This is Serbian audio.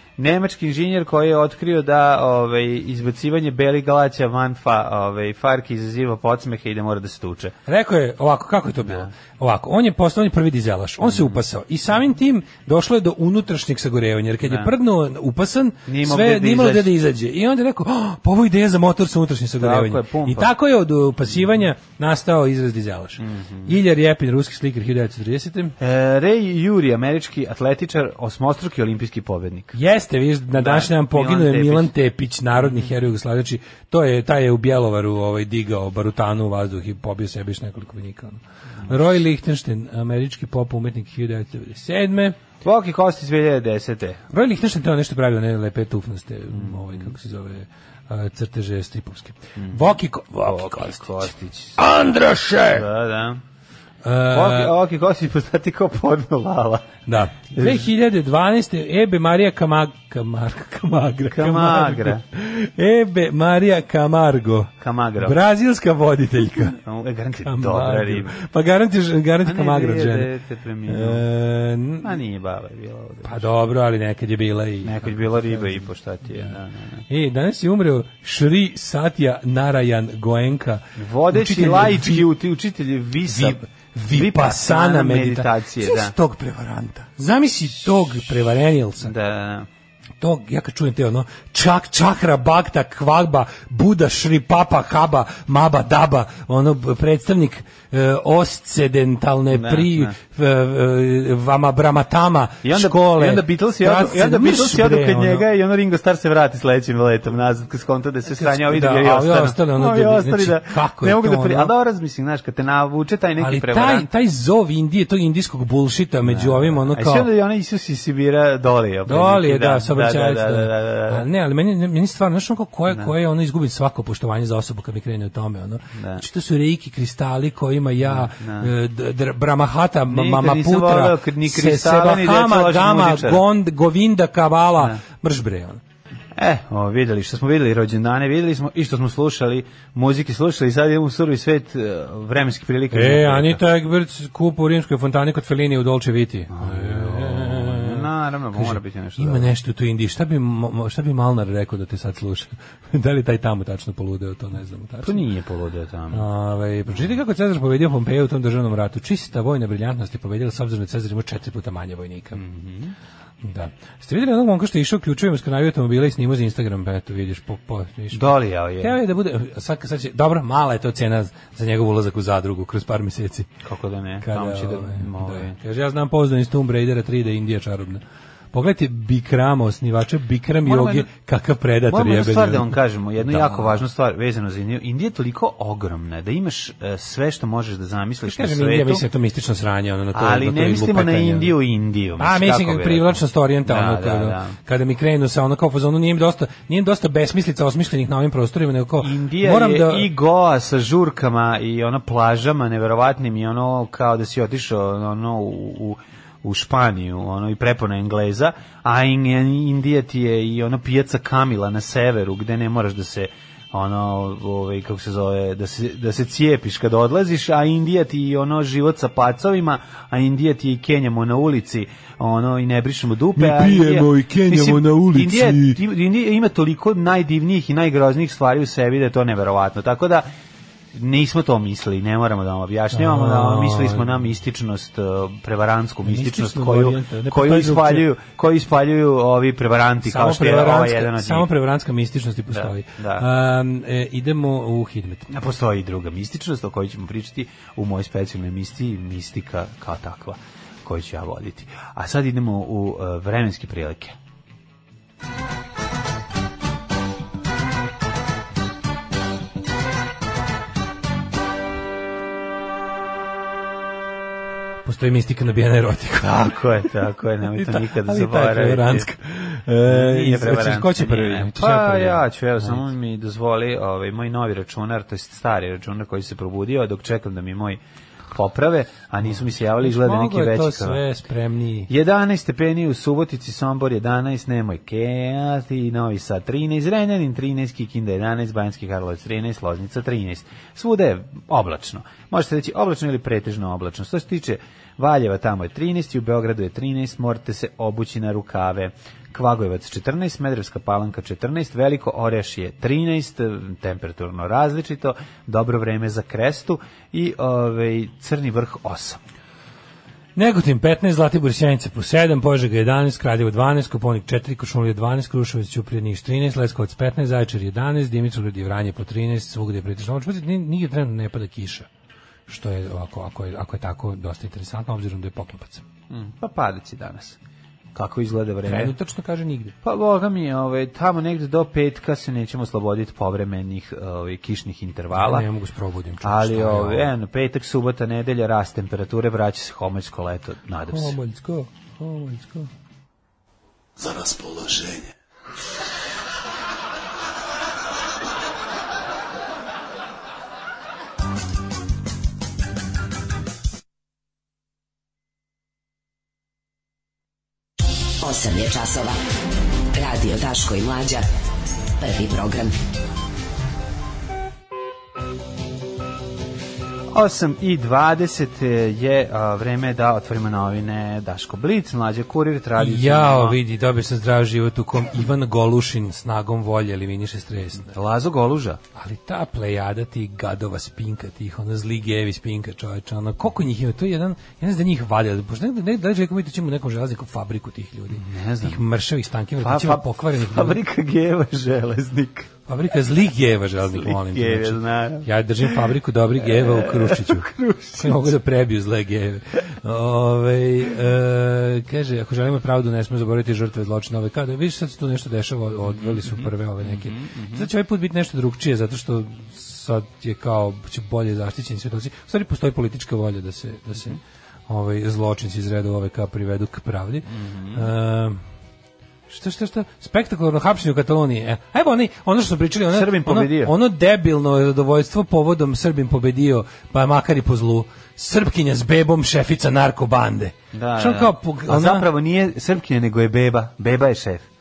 Nemački inženjer koji je otkrio da ovaj izbacivanje belih glaća van fa, ovaj farki izaziva podsmehe i da mora da se tuče. Rekao je ovako, kako je to bilo? Ovako, on je postao on je prvi dizelaš, on se Mhm. upasao i samim tim došlo je do unutrašnjeg sagorevanja, jer kad je prdno upasan, Nije imao gde sve da nije imalo gde izađe. da izađe. I onda je rekao, "Oh, pa ovo je ideja za motor sa unutrašnjim sagorevanjem. Tako je, pumpa. I tako je od upasivanja nastao izraz dizelaš. Mhm. Ilja Rjepin, ruski slikar 1930. E, Ray Juri, američki atletičar, osmostruki olimpijski pobednik. Jeste, vidiš, na današnji dan poginuo je Milan Tepić. Milan Tepić, narodni heroj Jugoslavije. To je taj je u Bjelovaru ovaj digao barutanu u vazduh i pobio sebi još nekoliko vojnika. ono. Roy Lichtenstein, američki pop umetnik 1997. Boki Kosti 2010. Roy Lichtenstein to nešto pravio, ne lepe tufnaste, ovaj kako se zove a, crteže stripovske. Voki, Ko- Mm. Voki Kostić. Kostić. Andraše! Da, da. E, Boki, Boki Kostić poznati kao podnovala. Da. 2012. Ebe Marija Kamag, Kamar, Kamagra. Kamagra. Ebe Marija Camargo. Kamagro. Brazilska voditeljka. E, Garanti, Camargo. dobra riba. Pa garanti, garanti A ne, Kamagra od dvije žene. dete preminulo. E, n- Pa nije baba je bila ovde. pa dobro, ali nekad je bila i... Nekad je bila riba i po šta ti je. Da, da, da. E, danas je umreo Shri Satya Narayan Goenka. Vodeći učitelj laički uti- učitelj Visa. vi, vipassana meditacije. da. Znaš tog prevaranta. Zamisli tog prevarenjelca. Da, da, da. to ja kad čujem te ono čak čakra bakta kvagba buda šri papa haba maba daba ono b- predstavnik e, oscedentalne Da, pri e, e, vama bramatama I onda, škole I onda Beatles je odu, traci- i onda Beatles je odu mrš, bre, kod ono. njega i onda Ringo Starr se vrati sledećim letom nazad kad skonta da se sranja ovi da, drugi a ostane. ovi ostane, ono, ovi da- ostali znači, da, kako je ne mogu to, da pri... ono? A da razmislim, znaš, kad te navuče taj neki ali prevarant. taj, taj zov Indije, tog indijskog bulšita među ovim ono A kao sve onda je onaj Isus iz Sibira doli. Doli je, da, Pa da saobraćajac. Znači, Da, da, da, da, da. A ne, ali meni, meni stvarno, znaš ono koje, koje ono izgubim svako poštovanje za osobu kad mi krene o tome, ono. Znači, to su reiki kristali kojima ja, e, d- dr- Bramahata, ma- Nikad nisam voleo Mamaputra, k- ni se, kristale, ni djecu Sebahama, loših Gama, muzičara. Gond, Govinda, Kavala, mržbre, ono. E, o, videli što smo videli rođendane, videli smo i što smo slušali, muzike slušali, sad idemo u survi svet e, vremenskih prilika. E, Anita Egbert kupa u rimskoj fontani kod Fellini u Dolce Viti. Naravno, mora biti nešto. Ima dobro. nešto tu Indiji. Šta bi, mo- mo- šta bi Malnar rekao da te sad sluša? da li taj tamo tačno poludeo, to ne znamo tačno. To nije poludeo tamo. Ove, pročitajte kako je Cezar pobedio Pompeju u tom državnom ratu. Čista vojna briljantnost je pobedila s obzirom da je Cezar imao četiri puta manje vojnika. Mhm. Da. Ste vidjeli onog momka što je išao ključevima s kanaviju automobila i snimao za Instagram, pa eto vidiš, po, po, vidiš. Dolijao je. Hteo je da bude, sad, sad će, dobro, mala je to cena za njegov ulazak u zadrugu kroz par mjeseci. Kako da ne, Kada, tamo će da... ovaj, ovaj, da. Kaže, ja znam pouzdan iz Tomb Raidera 3 da je Indija čarobna. Pogledajte Bikrama, osnivača Bikram Moramo joge, jednu- kakav predator Moramo jednu jebeni. stvar da vam kažemo, jednu jako važnu stvar vezano za Indiju. Indija je toliko ogromna da imaš e, sve što možeš da zamisliš na Kažem, Indija, svetu, mislim, da je to mistično sranje, ono, na to, ali na to ne i mislimo na lupetanje, ono. Indiju i Indiju. A mislim kako kako bi privlačnost rekao. orijenta Da, ono da, kada, da. kada mi krenu sa ono kao fazonu nije im dosta nije im dosta besmislica osmišljenih na ovim prostorima nego kao Indija moram je da i Goa sa žurkama i ono plažama neverovatnim i ono kao da si otišao ono u, u u Španiju, ono i prepona Engleza, a In- In- Indija ti je i ono pijaca Kamila na severu gde ne moraš da se ono ovaj kako se zove da se da se cijepiš kad odlaziš, a Indija ti je ono život sa pacovima, a Indija ti je i kenjamo na ulici, ono i ne brišemo dupe, Mi a Indija- pijemo i kenjamo Mislim, na ulici. Indija je Indija ima toliko najdivnijih i najgroznijih stvari u sebi da je to neverovatno. Tako da Nismo to mislili, ne moramo da vam objašnjavamo, da vam mislili smo na mističnost, eh, prevaransku mističnost Mističnog koju, orijenta, ne postoji koju, drugčije. ispaljuju, koju ispaljuju ovi prevaranti kao Samo što je ovaj jedan prevarantska, od njih. samo prevarantska mističnost i postoji. Da, Um, e, idemo u Hidmet. A postoji i druga mističnost o kojoj ćemo pričati u mojoj specijalnoj mistiji, mistika kao takva koju ću ja voditi. A sad idemo u eh, vremenske prilike. Postoji mistika nabijena erotika. Tako je, tako je, nemoj to nikada Ali i ta je prevarantska. zaboraviti. E, iz- Nije hoćeš- prevarantska, Ko će prvi? nije. Hoćeš Pa prvi? ja ću, evo, samo mi dozvoli ovaj, moj novi računar, to je stari računar koji se probudio, dok čekam da mi moj poprave, a nisu mi se javili, izgleda neki Mnogo je veći to kao. sve spremniji. 11 stepeni u Subotici, Sombor 11, Nemoj Keati, Novi Sad 13, Renjanin 13, Kikinda 11, Bajanski Karlovac 13, Loznica 13. Svuda je oblačno. Možete reći oblačno ili pretežno oblačno. Što se tiče Valjeva tamo je 13 i u Beogradu je 13, morate se obući na rukave. Kvagojevac 14, Medrevska palanka 14, Veliko Oreš je 13, temperaturno različito, dobro vreme za krestu i ovaj, Crni vrh 8. Negotin 15, Zlatibor Sjenica po 7, Požega 11, Kraljevo 12, Koponik 4, Košumlija 12, Kruševac Ćuprije Niš 13, Leskovac 15, Zaječar 11, Dimitrovgrad i Vranje po 13, svugde je pretežno oblačno. Pazite, ni- nigde trenutno ne pada kiša što je ovako, ako je, ako je tako dosta interesantno, obzirom da je poklopac. Pa padat će danas. Kako izgleda vreme? Trenutačno kaže nigde. Pa boga mi, ovaj, tamo negde do petka se nećemo sloboditi povremenih ovaj, kišnih intervala. Ne, ne mogu s probudim, čovječe, šta Ali je ovo? ovaj, eno, petak, subota, nedelja, rast temperature, vraća se homoljsko leto, nadam se. Omoljsko, omoljsko. za raspoloženje. Osam je časova. Radio Daško i Mlađa. Prvi program. 8 i 20 je a, vreme da otvorimo novine Daško Blic, mlađe kurir, tradicionalno. Jao, vidi, dobio sam zdrav život u kom Ivan Golušin snagom volje eliminiše stres. Lazo Goluža. Ali ta plejada tih gadova spinka, tih ono zli gevi spinka čoveča, ono, koliko njih ima, to je jedan, jedan za njih valja, pošto negde, negde, da li željko mi to ćemo u nekom železniku fabriku tih ljudi, Ne znam. tih mršavih stankim vrtićima fa- pokvarenih ljudi. Pa, Fabrika Geva Železnik. Fabrika zlih geva, železnik, Zlih molim geva, te. znači. znam. ja držim fabriku dobrih geva u Krušiću. Krušiću. Mogu da prebiju zle geve. Ove, e, kaže, ako želimo pravdu, ne smemo zaboraviti žrtve zločina ove kada. Vidiš, sad se tu nešto dešava, odvrli su prve ove neke. Sad će ovaj put biti nešto drugčije, zato što sad je kao, će bolje zaštićeni svjedoci. U stvari, postoji politička volja da se, da se ovaj, zločinci iz reda ove privedu k pravdi. E, Šta, šta, šta? Spektakularno hapšenje u Kataloniji. E, ajmo oni, ono što smo pričali, ono, Srbin ono, pobedio. ono debilno zadovoljstvo povodom Srbin pobedio, pa makar i po zlu. Srpkinja s bebom, šefica narkobande. Da, Što da. kao, ono- pog- A ona- zapravo nije Srpkinja, nego je Beba. Beba je šef.